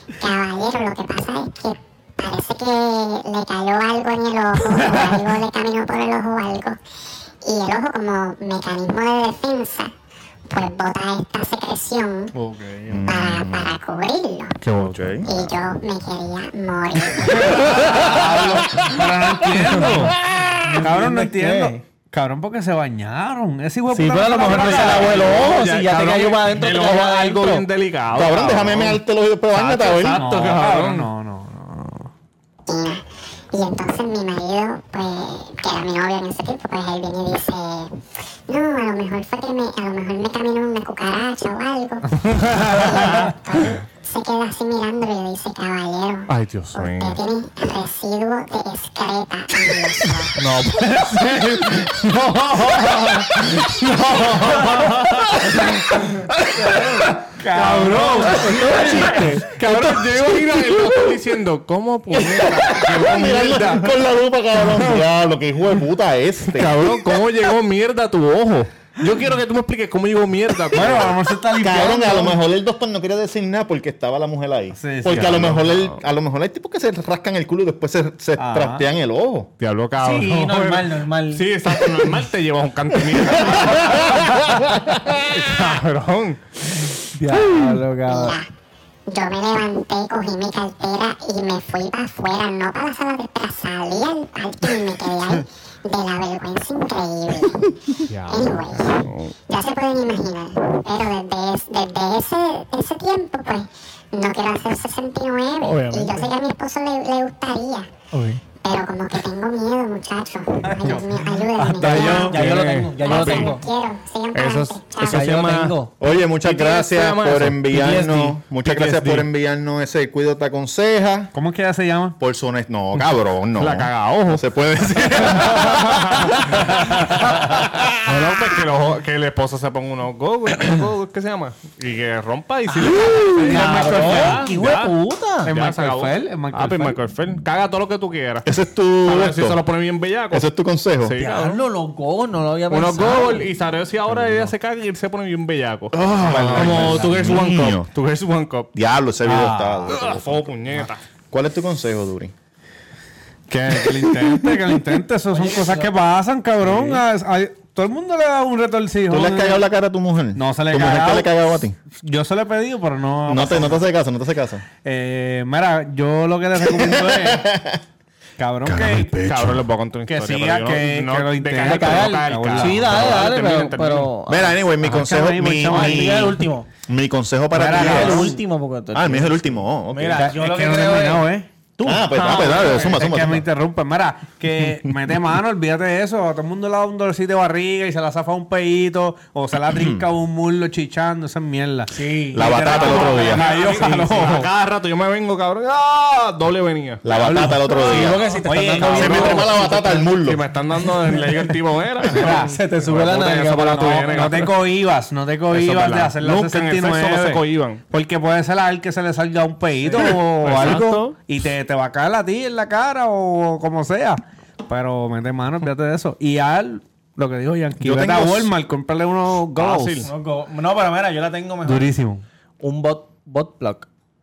caballero, lo que pasa es que parece que le cayó algo en el ojo, o algo le caminó por el ojo o algo. Y el ojo como mecanismo de defensa, pues bota esta secreción para, para cubrirlo. Qué okay. Y yo me quería morir. Pero no entiendo. Cabrón, no ¿Entiendes entiendo. Cabrón, porque se bañaron. Ese hijo de Sí, puta pero a lo mejor no para se acá. lavó el Ya, ojo. Si ya te cabrón, cayó para adentro, el te ojo cayó es algo adentro. bien delicado. Cabrón, déjame mearte los oídos, pero bañate, Exacto, hoy. exacto, No, cabrón. cabrón, no, no, no. entonces mi marido, pues, que era mi novio en ese tiempo, pues él viene y dice, no, a lo mejor fue que me, a lo mejor me caminó una cucaracha o algo. Y entonces se queda así mirando y le dice, caballero, Ay, Dios usted mío. tiene residuo de excreta en los ojos". No, puede ser. Cabrón. Cabrón, yo imagino el doctor diciendo, ¿cómo puñeta llegó mierda? Con la lupa, cabrón. Ya, lo que hijo de puta este. Cabrón, ¿cómo llegó mierda a tu ojo? Yo quiero que tú me expliques cómo llegó mierda. Bueno, a lo Bueno, mejor se está Cabrón, limpiando. a lo mejor el doctor no quería decir nada porque estaba la mujer ahí. Sí, sí, porque a, lo cabrón, mejor el, no. a lo mejor hay tipos que se rascan el culo y después se, se Ah. Ajá. trastean el ojo. diablo, cabrón. Sí, normal, normal. Sí, exacto, normal te llevas un canto de mierda. Cabrón. Diablo, cabrón. Mira, yo me levanté, cogí mi cartera y me fui para afuera, no para la sala de espera, salí al parque y me quedé ahí de la vergüenza increíble. Anyway, ya se pueden imaginar, pero desde, es- desde ese, ese tiempo, pues, no quiero hacer 69 y yo sé que a mi esposo le, le gustaría. Pero como que tengo miedo, muchachos. Ay, Dios mío, ayúdenme. Hasta yo. Ya yo lo tengo, ya yo lo Papi. tengo. Quiero, sigan para Eso, adelante. es- Chao. eso se Ya yo llama... tengo. Oye, muchas ¿Y qué se gracias llama por eso? enviarnos. PTSD. Muchas gracias por enviarnos ese cuido te aconseja. ¿Cómo es que ella se llama? Por su honest- No, cabrón, no. La cagaojo. No se puede decir. Bueno, pues que, los- que el esposo se ponga unos gogos, gogos, ¿qué se llama? Y que rompa y si le Cabrón, qué hijo de puta. Es Michael Phelps, es Michael Ah, pues Phelps. Michael Phelps. Caga todo lo que tú quieras. Ese es tu. A ver si esto. se lo pone bien bellaco. Ese es tu consejo. Sí, cabrón. Diablo, los gogos, no lo había pensado. Unos gogos y sabré si ahora ella se caga y él se pone bien bellaco. Ah, Como Two Girls One niño. Cup. Two Girls One Cup. Diablo, ese video Ah, está. fuego, puñeta. ¿Cuál es tu consejo, Duri? Que, que lo intente, que lo intente. Eso son cosas que pasan, cabrón. A- a- todo el mundo le da un retorcijo. ¿Tú le has cagado la cara a tu mujer? No, se le he ¿Tu mujer cagado. qué le ha cagado a ti? Yo se lo he pedido, pero no. No te, no te hace caso, no te hace caso. Eh, mira, yo lo que le recomiendo es. Cabrón, que. Cabrón, les voy a contar una Que historia. siga, pero yo que- no, que lo no, intente. De De cagar, cagar. pero no calca. Sí, dale, Cabrón, dale, termina, pero- termina. pero. Mira, anyway, mi consejo. cabrón, Mi, chaval, mi- Diga el último. mi consejo para Mira, ti cabrón. El es- último, porque. Ah, el mío es el último. Oh, ok. Mira, yo es lo que que no he creo terminado, es. ¿eh? Tú. Ah, pues, ah, pues, bueno, dale, suma, es suma, que me suma. interrumpen. Mira, que mete mano, olvídate de eso. A todo el mundo le da un dolorcito de barriga y se la zafa un peito o se la trinca un muslo chichando, esa mierda. Sí. La batata el otro día. Ah, yo, Sí, cabrón, sí. a cada rato yo me vengo, cabrón. ¡Ah! Doble venía. La batata el otro Sí, día. porque si te Oye, están cabrón, dando Se me bien- trema la batata al muslo. Si me están dando, le digo el tipo, era. Mira, Ah, se te sube la Puta, nalga, eso para pero tu no, nene, No te cabrón. cohibas, no te Eso es cohibas verdad. de hacer la Nunca en el sexo 69. no se cohíban. Porque puede ser al que se le salga un peito o exacto. algo y te, te va a caer a ti en la cara o como sea. Pero mete mano, olvídate de eso. Y al, lo que dijo Yankee, Yo vete a tengo- Walmart, cómprale unos Fácil. goggles. No, go- No, pero mira, yo la tengo mejor. Durísimo. Un bot, bot plug.